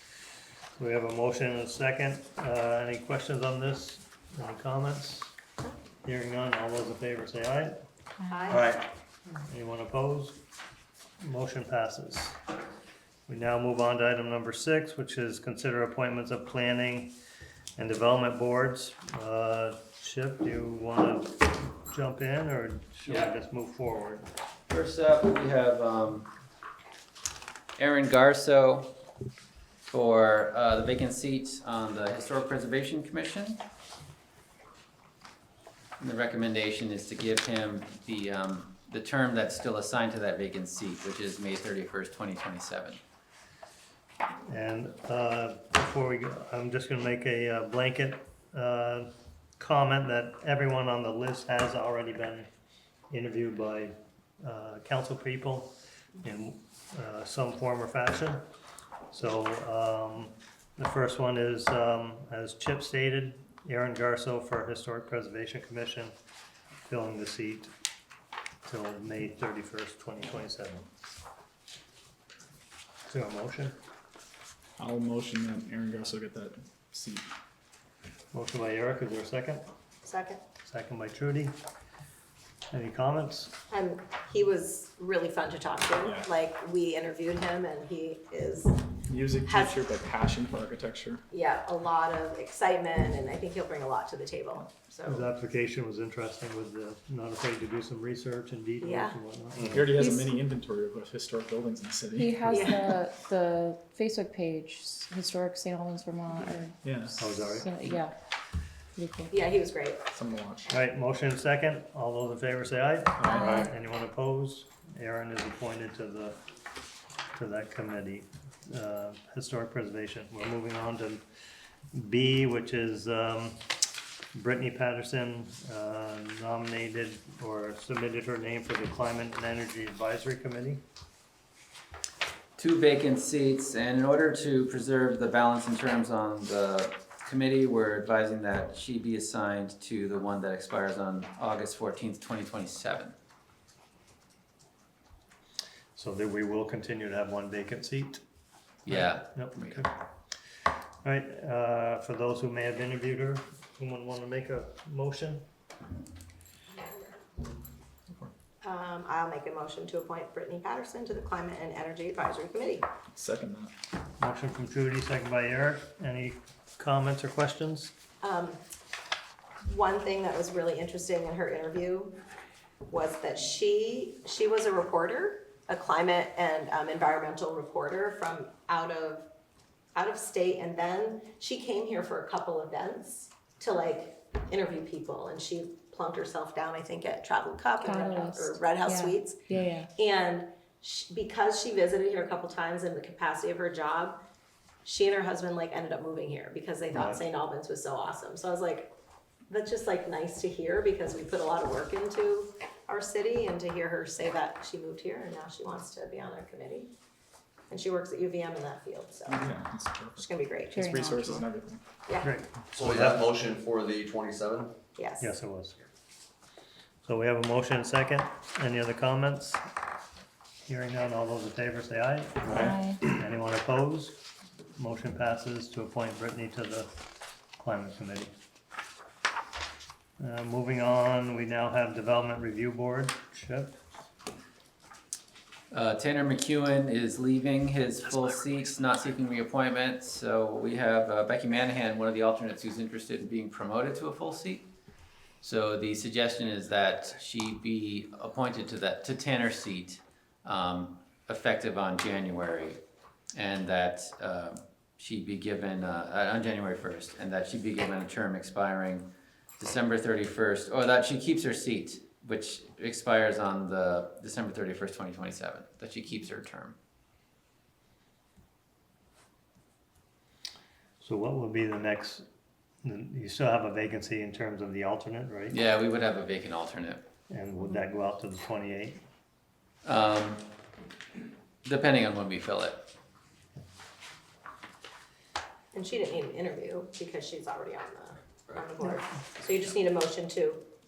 We have a motion and a second. Uh, any questions on this? Any comments? Hearing none, all those in favor say aye. Aye. Alright, Anyone opposed? Motion passes. We now move on to item number six, which is consider appointments of planning and development boards. Uh, Chip, do you wanna jump in or should Yeah. we just move forward? first up, we have, um, Aaron Garso for, uh, the vacant seat on the Historic Preservation Commission. And the recommendation is to give him the, um, the term that's still assigned to that vacant seat, which is May thirty-first, twenty twenty-seven. And uh, before we go, I'm just gonna make a uh, blanket uh, comment that everyone on the list has already been interviewed by uh, council people in uh, some form or fashion. So um, the first one is, um, as Chip stated, Aaron Garso for Historic Preservation Commission, filling the seat till May thirty-first, twenty twenty-seven. Is there a motion? I'll motion that Aaron Grosso get that seat. Motion by Eric, is there a second? Second. Second by Trudy. Any comments? And he was really fun to talk to. Yeah. Like, we interviewed him and he is, Music Has- teacher, but passion for architecture. yeah, a lot of excitement and I think he'll bring a lot to the table. His So, application was interesting with the, not afraid to do some research and details Yeah. and whatnot. He already has a He's- mini inventory of historic buildings in the He city. has Yeah. the the Facebook page, Historic St. Albans, Vermont. Or, Yeah, Oh, sorry. so- yeah. Pretty cool. yeah, he was great. something to watch. All right, motion and second. All those in favor say aye. Aye. Anyone opposed? Aaron is appointed to the, to that committee, uh, Historic Preservation. We're moving on to B, which is um, Brittany Patterson uh, nominated or submitted her name for the Climate and Energy Advisory Committee. two vacant seats, and in order to preserve the balance in terms on the committee, we're advising that she be assigned to the one that expires on August fourteenth, twenty twenty-seven. So that we will continue to have one vacant seat? Yeah, Yep, Yeah. okay. All right, uh, for those who may have interviewed her, someone want to make a motion? Um, I'll make a motion to appoint Brittany Patterson to the Climate and Energy Advisory Committee. Second that. Motion from Trudy, second by Eric. Any comments or questions? Um, one thing that was really interesting in her interview was that she, she was a reporter, a climate and um, environmental reporter from out of, out of state, and then she came here for a couple events to like interview people, and she plunked herself down, I think, at Travel Cup and Red House, or Catalyst, Red House yeah. Suites, Yeah, yeah. and she, because she visited here a couple times in the capacity of her job, she and her husband like ended up moving here because they thought Right. St. Albans was so awesome. So I was like, that's just like nice to hear because we put a lot of work into our city and to hear her say that she moved here and now she wants to be on our committee. And she works at UVM in that field, so Mm-hmm. Yeah, it's it's perfect. gonna be great. Very It's resources knowledgeable. and everything. Yeah, Great, So was that motion for the twenty-seven? yes. yes, it was. So we have a motion and second. Any other comments? Hearing none, all those in favor say aye. Aye. Anyone opposed? Motion passes to appoint Brittany to the Climate Committee. Uh, moving on, we now have Development Review Board, Chip. Uh, Tanner McEwen is leaving his full seat, not seeking reappointment, so we have uh, Becky Manahan, one of the alternates who's interested in being promoted to a full seat. So the suggestion is that she be appointed to that, to Tanner's seat, um, effective on January. And that, um she be given, uh, uh, on January first, and that she be given a term expiring December thirty-first, or that she keeps her seat, which expires on the December thirty-first, twenty twenty-seven, that she keeps her term. So what will be the next, you still have a vacancy in terms of the alternate, right? Yeah, we would have a vacant alternate, And would that go out to the twenty-eight? um, depending on when we fill it. And she didn't need an interview because she's already on the, on the board. So you just need a motion to